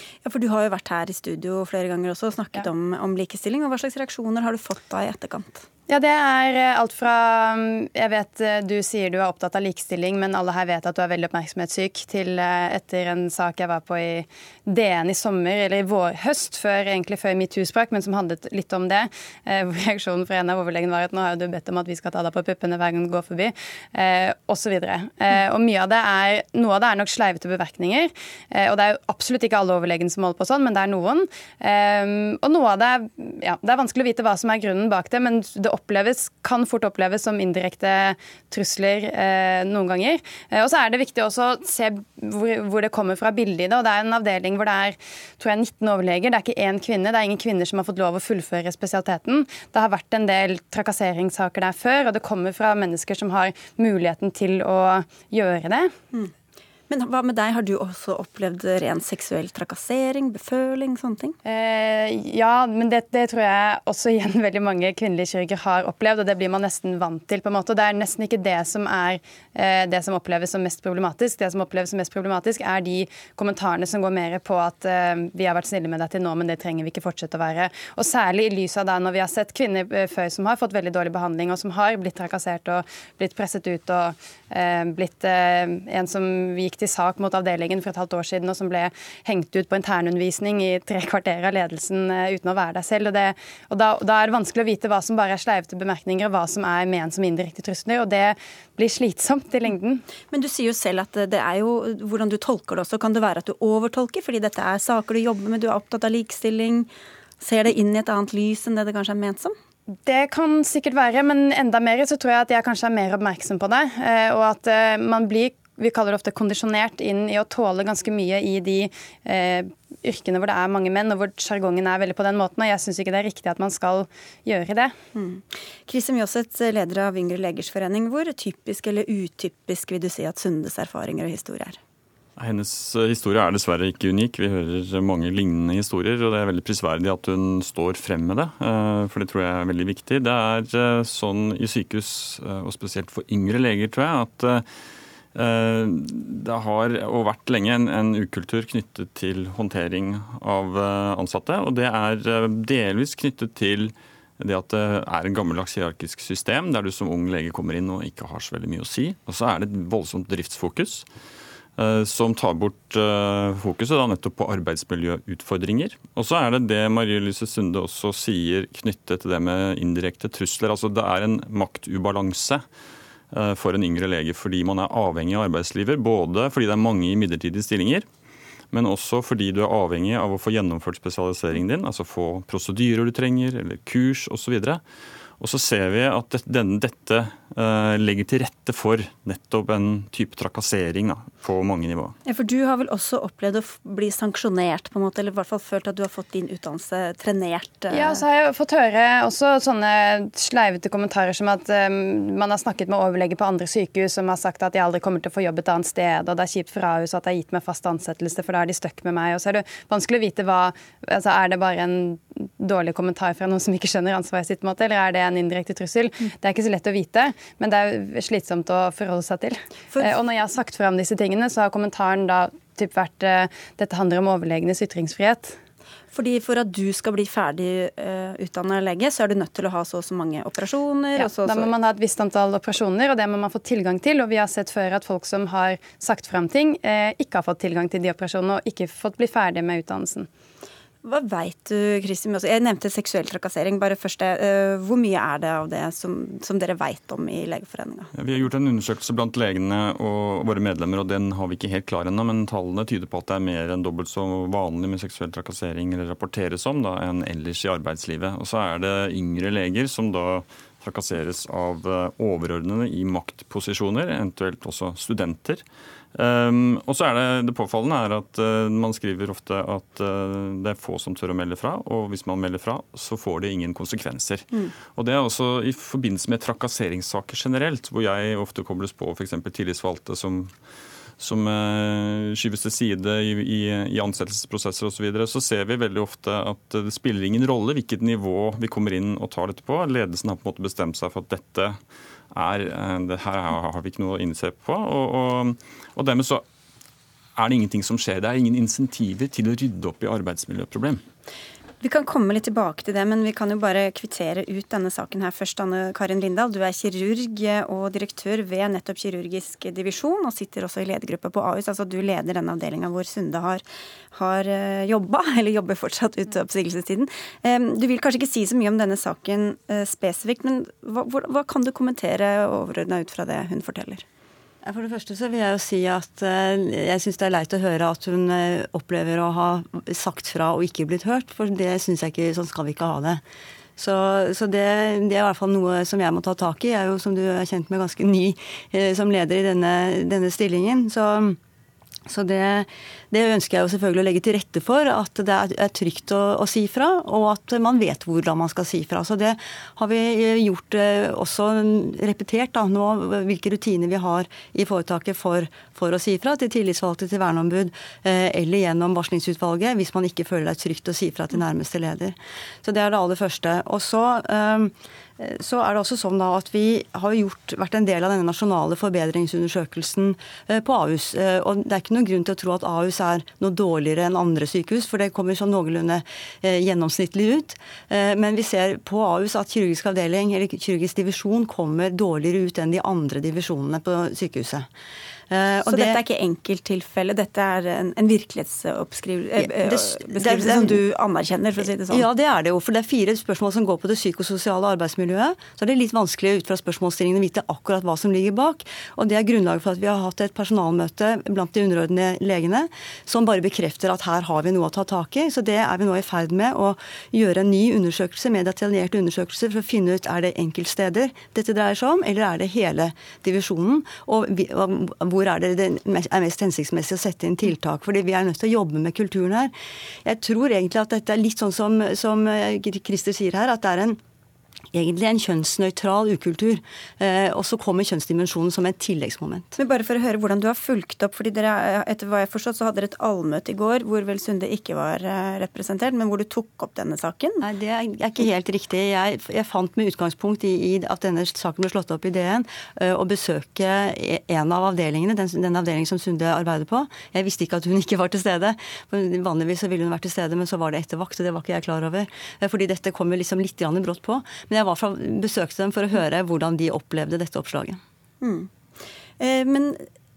Ja, for Du har jo vært her i studio flere ganger også og snakket ja. om, om likestilling. og Hva slags reaksjoner har du fått da i etterkant? Ja, det er eh, alt fra mm, Jeg vet eh, du sier du er opptatt av likestilling, men alle her vet at du er veldig oppmerksomhetssyk, til eh, etter en sak jeg var på i DN i sommer, eller i vår, høst, før, egentlig før metoo sprakk, men som handlet litt om det. Reaksjonen fra en av overlegene var at nå har du bedt om at vi skal ta deg på puppene hver gang du går forbi, osv. Eh, og mye av det er Noe av det er nok sleivete beverkninger, og det er jo absolutt ikke alle overlegene som holder på sånn, men det er noen. Og noe av det ja, det er vanskelig å vite hva som er grunnen bak det, men det oppleves, kan fort oppleves som indirekte trusler eh, noen ganger. Eh, og så er det viktig også å se hvor, hvor det kommer fra bildet i det. og Det er en avdeling hvor det er tror jeg, 19 overleger. Det er ikke én kvinne. Det er ingen kvinner som har fått lov å fullføre spesialiteten. Det har vært en del trakasseringssaker der før, og det kommer fra mennesker som har muligheten til å gjøre det. Mm. Men hva med deg, har du også opplevd ren seksuell trakassering, beføling, sånne ting? Eh, ja, men det, det, tror jeg også igjen veldig mange kvinnelige kirurger har opplevd, og det blir man nesten vant til, på en måte. Og det er nesten ikke det som er eh, det som oppleves som mest problematisk. Det som oppleves som mest problematisk, er de kommentarene som går mer på at eh, vi har vært snille med deg til nå, men det trenger vi ikke fortsette å være. Og særlig i lys av det når vi har sett kvinner eh, før som har fått veldig dårlig behandling, og som har blitt trakassert og blitt presset ut og eh, blitt eh, en som gikk til sak mot avdelingen for et halvt år siden, og som ble hengt ut på internundervisning i tre kvarter av ledelsen eh, uten å være der selv. Og, det, og da, da, er det vanskelig å vite hva som bare er sleivete bemerkninger, og hva som er ment som indirekte trusler. Og det blir slitsomt i lengden. Men du sier jo selv at det er jo hvordan du tolker det også. Kan det være at du overtolker fordi dette er saker du jobber med, du er opptatt av likestilling? Ser det inn i et annet lys enn det det kanskje er ment som? Det kan sikkert være, men enda mer så tror jeg at jeg kanskje er mer oppmerksom på det. Eh, og at eh, man blir vi kaller det ofte kondisjonert inn i å tåle ganske mye i de eh, yrkene hvor det er mange menn, og hvor sjargongen er veldig på den måten. Og jeg syns ikke det er riktig at man skal gjøre det. Mm. Kristin Mjåseth, leder av Yngre legers forening. Hvor typisk eller utypisk vil du si at Sundes erfaringer og historie er? Hennes eh, historie er dessverre ikke unik. Vi hører mange lignende historier. og Det er veldig prisverdig at hun står frem med det, eh, for det tror jeg er veldig viktig. Det er eh, sånn i sykehus, og spesielt for yngre leger, tror jeg, at det har og vært lenge en, ukultur knyttet til håndtering av eh, ansatte. Og det er eh, delvis knyttet til det at det er en gammeldags hierarkisk system der du som ung lege kommer inn og ikke har så veldig mye å si. Og så er det et voldsomt driftsfokus som tar bort fokuset da nettopp på arbeidsmiljøutfordringer. Og så er det det Marie Lyse Sunde også sier knyttet til det med indirekte trusler. Altså det er en maktubalanse Eh, for en yngre lege fordi man er avhengig av arbeidslivet. Både fordi det er mange i midlertidige stillinger, men også fordi du er avhengig av å få gjennomført spesialiseringen din, altså få prosedyrer du trenger, eller kurs osv. Og, så og så ser vi at dette eh, legger til rette for nettopp en type trakassering da, på mange nivåer. Ja, for Du har vel også opplevd å bli sanksjonert, på en måte, eller i hvert fall følt at du har fått din utdannelse trenert? Eh. Ja, så har jeg fått høre også sånne sleivete kommentarer som at um, man har snakket med overlege på andre sykehus som har sagt at jeg aldri kommer til å få jobb et annet sted, og det er kjipt for Ahus at det har gitt meg fast ansettelse, for da er de stuck med meg. Og så er det vanskelig å vite hva altså Er det bare en dårlig kommentar fra noen som ikke skjønner ansvaret sitt, måte, eller er det en indirekte trussel? Det er ikke så lett å vite, men det er slitsomt å forholde seg til. For... Eh, og når jeg har sagt fram disse tingene, så har kommentaren da typ vært eh, dette handler om overlegenes ytringsfrihet. Fordi For at du skal bli ferdig uh, utdanna lege, så er du nødt til å ha så og så mange operasjoner? Ja, så, Da må man ha et visst antall operasjoner, og det må man få tilgang til. Og vi har sett før at folk som har sagt fram ting, uh, ikke har fått tilgang til de operasjonene og ikke fått bli ferdig med utdannelsen. Hva veit du, Kristin? Jeg nevnte seksuell trakassering. bare først det. Hvor mye er det av det som, som dere veit om i Legeforeninga? Ja, vi har gjort en undersøkelse blant legene og våre medlemmer, og den har vi ikke helt klar ennå. Men tallene tyder på at det er mer enn dobbelt så vanlig med seksuell trakassering eller rapporteres om da, enn ellers i arbeidslivet. Og så er det yngre leger som da trakasseres av eh, overordnede i maktposisjoner, eventuelt også studenter. Um, og så er det, det påfallende er at uh, man skriver ofte at uh, det er få som tør å melde fra, og hvis man melder fra, så får det ingen konsekvenser. Mm. Og Det er også i forbindelse med trakasseringssaker generelt, hvor jeg ofte kobles på f.eks. tillitsvalgte som som uh, skyves til side i, i, i ansettelsesprosesser osv., så, videre, så ser vi veldig ofte at det spiller ingen rolle hvilket nivå vi kommer inn og tar dette på. Ledelsen har på en måte bestemt seg for at dette er, det her har vi ikke noe å innse på. Og, og, og dermed så er det ingenting som skjer. Det er ingen insentiver til å rydde opp i arbeidsmiljøproblem. Vi kan komme litt tilbake til det, men vi kan jo bare kvittere ut denne saken her først. Anne Karin Lindahl, du er kirurg og direktør ved nettopp kirurgisk divisjon, og sitter også i ledergruppa på Ahus. Altså du leder denne avdelinga hvor Sunde har, har eh, jobba, eller jobber fortsatt ut oppsigelsestiden. Du vil kanskje ikke si så mye om denne saken eh, spesifikt, men hva, hva kan du kommentere overordna ut fra det hun forteller? For det første så vil jeg jo si at eh, jeg syns det er leit å høre at hun eh, opplever å ha sagt fra og ikke blitt hørt, for det syns jeg ikke Sånn skal vi ikke ha det. Så, så det, det, er i hvert fall noe som jeg må ta tak i. Jeg er jo, som du er kjent med, ganske ny eh, som leder i denne, denne stillingen. Så så det, det, ønsker jeg jo selvfølgelig å legge til rette for. At det er trygt å, å, si fra, og at man vet hvordan man skal si fra. Så det har vi gjort eh, også repetert da, nå, hvilke rutiner vi har i foretaket for, for å si fra til tillitsvalgte, til verneombud eh, eller gjennom varslingsutvalget hvis man ikke føler det er trygt å si fra til nærmeste leder. Så det er det aller første. Og så eh, Eh, så er det også sånn da at Vi har gjort, vært en del av denne nasjonale forbedringsundersøkelsen eh, på Ahus. Eh, og Det er ikke noen grunn til å tro at Ahus er noe dårligere enn andre sykehus, for det kommer sånn noenlunde gjennomsnittlig ut. Men vi ser på Ahus at kirurgisk avdeling eller kirurgisk divisjon kommer dårligere ut enn de andre divisjonene på sykehuset. Uh, så det, dette er ikke enkelttilfelle, dette er en, en virkelighetsbeskrivelse uh, som du anerkjenner, for å si det sånn? Ja, det er det jo. For det er fire spørsmål som går på det psykososiale arbeidsmiljøet. Så er det litt vanskelig ut fra spørsmålsstillingene vite akkurat hva som ligger bak. Og det er grunnlaget for at vi har hatt et personalmøte blant de underordnede legene som bare bekrefter at her har vi noe å ta tak i. Så det er vi nå i ferd med å gjøre en ny undersøkelse, med detaljerte undersøkelser for å finne ut er det enkeltsteder dette dreier seg om, eller er det hele divisjonen. Og hvor hvor er det det er mest hensiktsmessig å sette inn tiltak. fordi vi er nødt til å jobbe med kulturen her. Jeg tror egentlig at dette er litt sånn som, som Christer sier her, at det er en egentlig en kjønnsnøytral ukultur. Eh, og så kommer kjønnsdimensjonen som et tilleggsmoment. Men bare for å høre hvordan du har fulgt opp, fordi dere, etter hva jeg forstått, så hadde dere et allmøte i går hvor vel Sunde ikke var eh, representert, men hvor du tok opp denne saken? Nei, det er ikke helt riktig. Jeg, jeg fant med utgangspunkt i, i, at denne saken ble slått opp i DN, eh, å besøke en av avdelingene, den, den avdelingen som Sunde arbeider på. Jeg visste ikke at hun ikke var til stede. Vanligvis så ville hun vært til stede, men så var det etter vakt, og det var ikke jeg klar over. Fordi dette kom jo liksom litt brått på. Men jeg var fra, besøkte dem for å høre hvordan de opplevde dette oppslaget. Mm. Eh, men